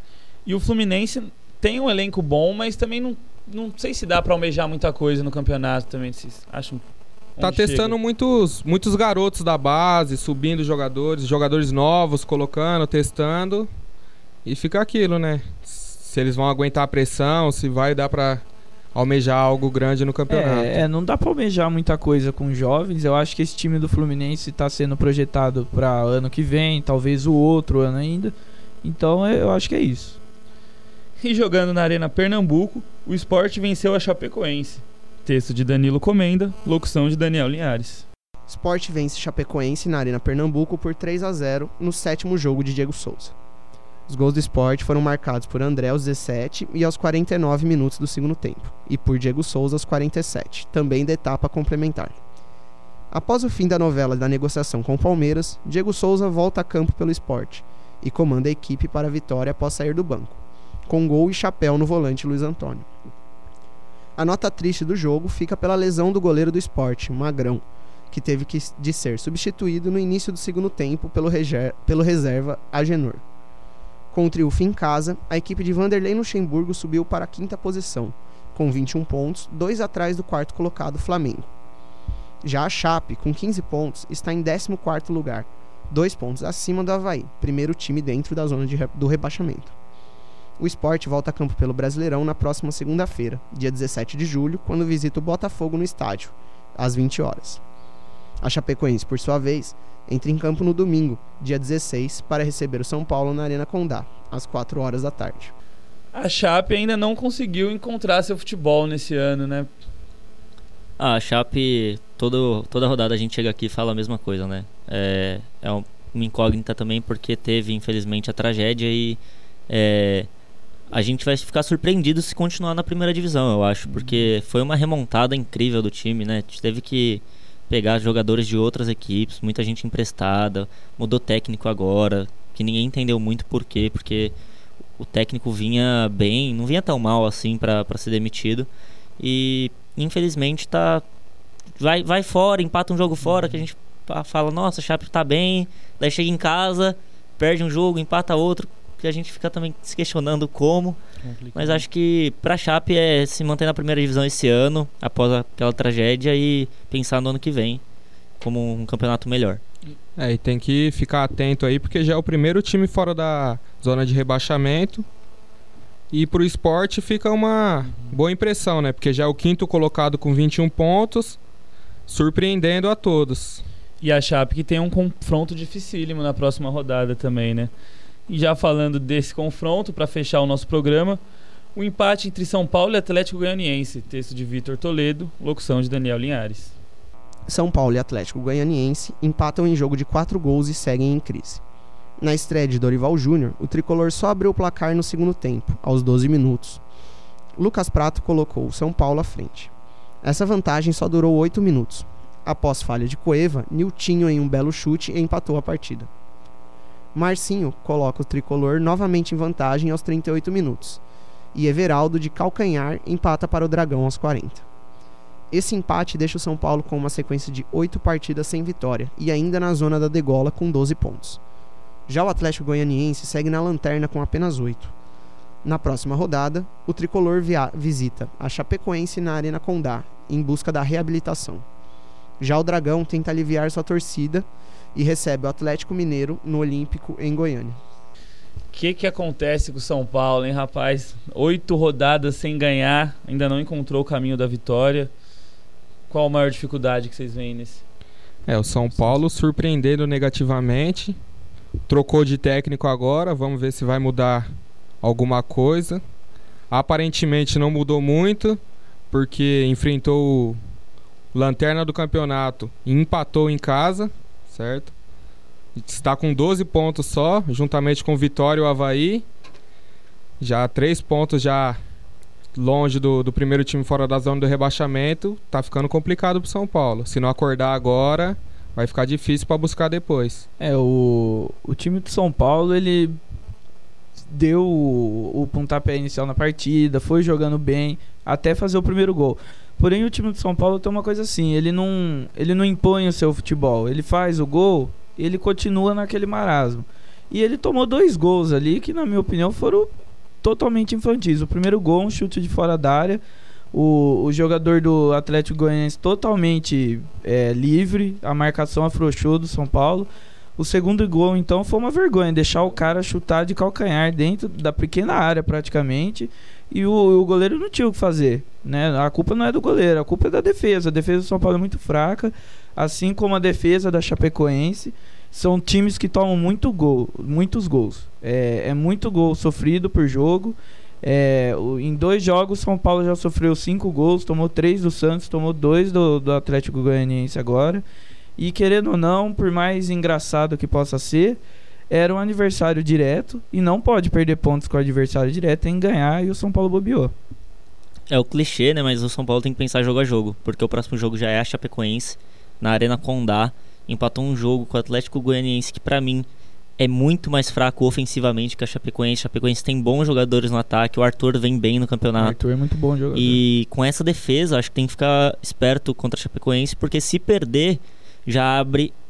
E o Fluminense tem um elenco bom, mas também não, não sei se dá pra almejar muita coisa no campeonato também. Vocês acham? Tá testando chega? muitos, muitos garotos da base, subindo jogadores, jogadores novos, colocando, testando. E fica aquilo, né? Se eles vão aguentar a pressão, se vai dar pra almejar algo grande no campeonato. É, é, não dá pra almejar muita coisa com jovens. Eu acho que esse time do Fluminense tá sendo projetado pra ano que vem, talvez o outro ano ainda. Então é, eu acho que é isso. E jogando na Arena Pernambuco, o Sport venceu a Chapecoense. Texto de Danilo Comenda, locução de Daniel Linhares. Sport vence Chapecoense na Arena Pernambuco por 3 a 0 no sétimo jogo de Diego Souza. Os gols do Sport foram marcados por André aos 17 e aos 49 minutos do segundo tempo, e por Diego Souza aos 47, também da etapa complementar. Após o fim da novela da negociação com o Palmeiras, Diego Souza volta a campo pelo Sport e comanda a equipe para a vitória após sair do banco, com gol e chapéu no volante Luiz Antônio. A nota triste do jogo fica pela lesão do goleiro do Sport, Magrão, que teve que de ser substituído no início do segundo tempo pelo, pelo reserva Agenor. Com o triunfo em casa, a equipe de Vanderlei Luxemburgo subiu para a quinta posição, com 21 pontos, dois atrás do quarto colocado Flamengo. Já a Chape, com 15 pontos, está em 14º lugar, dois pontos acima do Havaí, primeiro time dentro da zona re- do rebaixamento. O esporte volta a campo pelo Brasileirão na próxima segunda-feira, dia 17 de julho, quando visita o Botafogo no estádio, às 20 horas. A Chapecoense, por sua vez, entra em campo no domingo, dia 16, para receber o São Paulo na Arena Condá, às 4 horas da tarde. A Chape ainda não conseguiu encontrar seu futebol nesse ano, né? Ah, a Chape, todo, toda rodada a gente chega aqui e fala a mesma coisa, né? É, é um- uma incógnita também porque teve, infelizmente, a tragédia e é, a gente vai ficar surpreendido se continuar na primeira divisão, eu acho, porque foi uma remontada incrível do time, né? A gente teve que pegar jogadores de outras equipes, muita gente emprestada, mudou técnico agora, que ninguém entendeu muito por quê, porque o técnico vinha bem, não vinha tão mal assim pra ser demitido. E infelizmente tá vai vai fora, empata um jogo fora que a gente fala, nossa, Chape tá bem, daí chega em casa, perde um jogo, empata outro, que a gente fica também se questionando como, mas acho que pra Chape é se manter na primeira divisão esse ano, após aquela tragédia e pensar no ano que vem. como um campeonato melhor. É, e tem que ficar atento aí, porque já é o primeiro time fora da zona de rebaixamento. E pro esporte fica uma boa impressão, né? Porque já é o quinto colocado com 21 pontos, surpreendendo a todos. E a Chape que tem um confronto dificílimo na próxima rodada também, né? E já falando desse confronto, para fechar o nosso programa, o empate entre São Paulo e Atlético Goianiense. Texto de Vitor Toledo, locução de Daniel Linhares. São Paulo e Atlético Goianiense empatam em jogo de 4 gols e seguem em crise. Na estreia de Dorival Júnior, o tricolor só abriu o placar no segundo tempo, aos 12 minutos. Lucas Prato colocou o São Paulo à frente. Essa vantagem só durou 8 minutos. Após falha de Coeva, Niltinho em um belo chute empatou a partida. Marcinho coloca o tricolor novamente em vantagem aos 38 minutos. E Everaldo de calcanhar empata para o Dragão aos 40. Esse empate deixa o São Paulo com uma sequência de 8 partidas sem vitória e ainda na zona da degola com 12 pontos. Já o Atlético Goianiense segue na lanterna com apenas 8. Na próxima rodada, o tricolor visita a Chapecoense na Arena Condá, em busca da reabilitação. Já o Dragão tenta aliviar sua torcida e recebe o Atlético Mineiro no Olímpico em Goiânia. O que, que acontece com o São Paulo, hein, rapaz? Oito rodadas sem ganhar, ainda não encontrou o caminho da vitória. Qual a maior dificuldade que vocês veem nesse? É, o São Paulo surpreendendo negativamente, Trocou de técnico agora, vamos ver se vai mudar alguma coisa. Aparentemente não mudou muito, porque enfrentou o lanterna do campeonato e empatou em casa, certo? Está com 12 pontos só, juntamente com Vitória e o Havaí. Já três pontos já longe do, do primeiro time fora da zona do rebaixamento. Tá ficando complicado pro São Paulo. Se não acordar agora, vai ficar difícil para buscar depois. É, o, o time do São Paulo, ele deu o, o pontapé inicial na partida, foi jogando bem, até fazer o primeiro gol. Porém, o time do São Paulo tem uma coisa assim, ele não, ele não impõe o seu futebol, ele faz o gol, ele continua naquele marasmo. E ele tomou dois gols ali que, na minha opinião, foram totalmente infantis. O primeiro gol, um chute de fora da área, o, o jogador do Atlético Goianiense totalmente é, livre, a marcação afrouxou do São Paulo. O segundo gol, então, foi uma vergonha, deixar o cara chutar de calcanhar dentro da pequena área, praticamente. E o, o, goleiro não tinha o que fazer, né? A culpa não é do goleiro, a culpa é da defesa. A defesa do São Paulo é muito fraca, assim como a defesa da Chapecoense. São times que tomam muito gol, muitos gols. É, é muito gol sofrido por jogo. É, em dois jogos, São Paulo já sofreu cinco gols, tomou três do Santos, tomou dois do, do Atlético Goianiense agora. E querendo ou não, por mais engraçado que possa ser, era um adversário direto e não pode perder pontos com o adversário direto, tem que ganhar e o São Paulo bobeou. É o clichê, né? Mas o São Paulo tem que pensar jogo a jogo, porque o próximo jogo já é a Chapecoense, na Arena Condá. Empatou um jogo com o Atlético Goianiense que, para mim, é muito mais fraco ofensivamente que a Chapecoense. A Chapecoense tem bons jogadores no ataque, o Arthur vem bem no campeonato. O Arthur é muito bom jogador. E com essa defesa, acho que tem que ficar esperto contra a Chapecoense, porque se perder, já abre